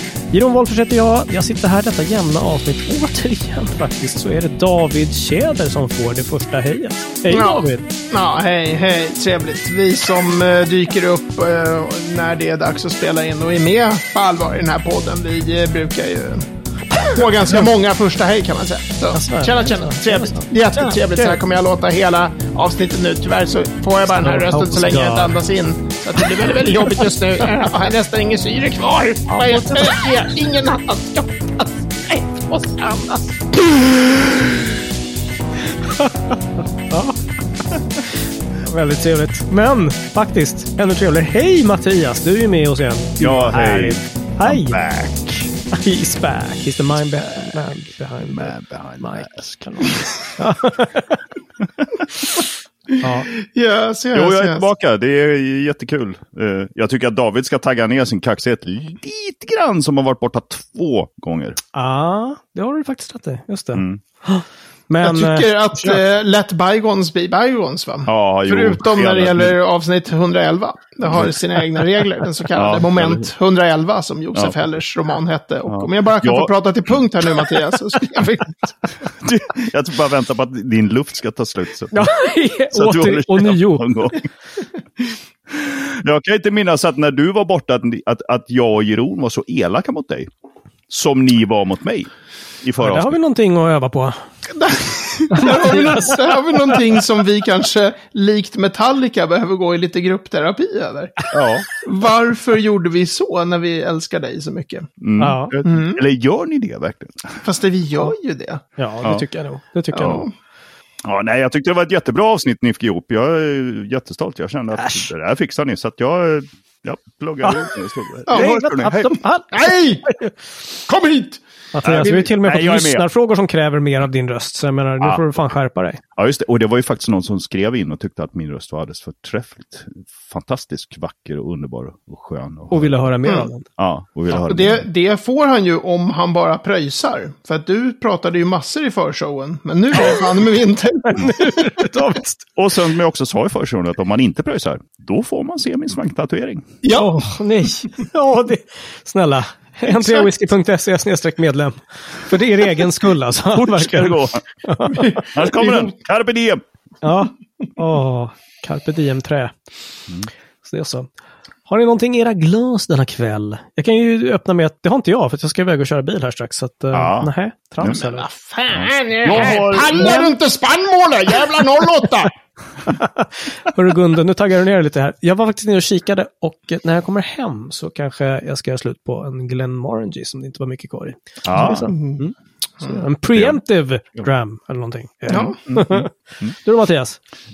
Jeroen Wolffers heter jag. Jag sitter här detta jämna avsnitt. Återigen faktiskt så är det David Tjäder som får det första hejet. Hej Ja. David! Ja, hej, hej. Trevligt. Vi som eh, dyker upp eh, när det är dags att spela in och är med på allvar i den här podden, vi eh, brukar ju få ganska många första hej kan man säga. Så, Jaså, tjena, tjena. Trevligt. Jättetrevligt. Så här kommer jag låta hela avsnittet nu. Tyvärr så får jag bara den här rösten så länge jag inte andas in. Så att det blir väldigt, väldigt jobbigt just nu. Jag har nästan ingen syre kvar. Vad är det? Ingen annan ska andas. Nej, jag måste andas. Väldigt trevligt. Men faktiskt, ännu trevligare. Hej Mattias! Du är med oss igen. Ja, hej. Hej! He's back. He's the mind be- man behind Man behind mask. Ja. Yes, yes, Jo, jag är yes. tillbaka. Det är jättekul. Eh, Jag tycker att David ska tagga ner sin kaxighet lite grann som har varit borta två gånger. Ja, det har du faktiskt rätt i. Just det. Mm. Men, Jag tycker eh, att eh, let bygons be bygons va? Ja, jo, Förutom när det gäller avsnitt 111. Det har sina egna regler. Den så kallade Ja, moment 111 som Josef Ja. Hellers roman hette. Och Ja. om jag bara kan Ja. få prata till punkt här nu Mattias. Så skulle jag. Du, Jag tror bara vänta på att din luft ska ta slut. Så, ja, så att du åter, och nio. Jag kan inte minnas att när du var borta att, att, att jag och Jeroen var så elaka mot dig. Som ni var mot mig. I förra Där har vi någonting att öva på. Där har, vi, där har vi någonting som vi kanske, likt Metallica, behöver gå i lite gruppterapi över. Ja. Varför gjorde vi så när vi älskar dig så mycket? Mm. Ja. Eller gör ni det verkligen? Fast det, vi gör ju det. Ja, det Ja. tycker jag nog. Det tycker jag Ja. nog. Ja, nej, jag tyckte det var ett jättebra avsnitt ni fick ihop. Jag är jättestolt. Jag kände att Äsch. det där fixar ni. Så att jag, jag. Jag stod där. Ja, Nej! Kom hit! Mattias, vi har till och med nej, fått lyssnarfrågor som kräver mer av din röst. Så jag menar, nu Ja. får du fan skärpa dig. Ja, just det. Och det var ju faktiskt någon som skrev in och tyckte att min röst var alldeles förträffligt. Fantastiskt vacker och underbar och skön. Och, Och ville höra mer Mm. av den. Ja, och ville höra Och det, det får han ju om han bara pröjsar. För att du pratade ju massor i förshowen. Men nu är fan med inte. Ja, visst. Och sen som jag också sa i förshowen att om man inte pröjsar, då får man se min svanktatuering. Ja, Åh, nej. Ja, det... Snälla. Entreawhisky.se snedstreck medlem. För det är er egen skull alltså. Fort ska det gå. Här kommer den. Carpe diem. Ja. Åh, carpe diem trä. Mm. Så det är så. Har ni någonting i era glas denna kväll? Jag kan ju öppna med att det har inte jag, för att jag ska iväg och köra bil här strax. Så att, uh, Ja. nej, trams eller? vad fan. Jag har- Pallar du inte spannmålet? Jävla 08! Hörru Gunde, nu taggar du ner lite här. Jag var faktiskt nere och kikade och när jag kommer hem så kanske jag ska göra slut på en Glenmorangie som det inte var mycket kvar i. Ja. Så, mm. så, en preemptive dram eller någonting. Ja. Du då Mattias?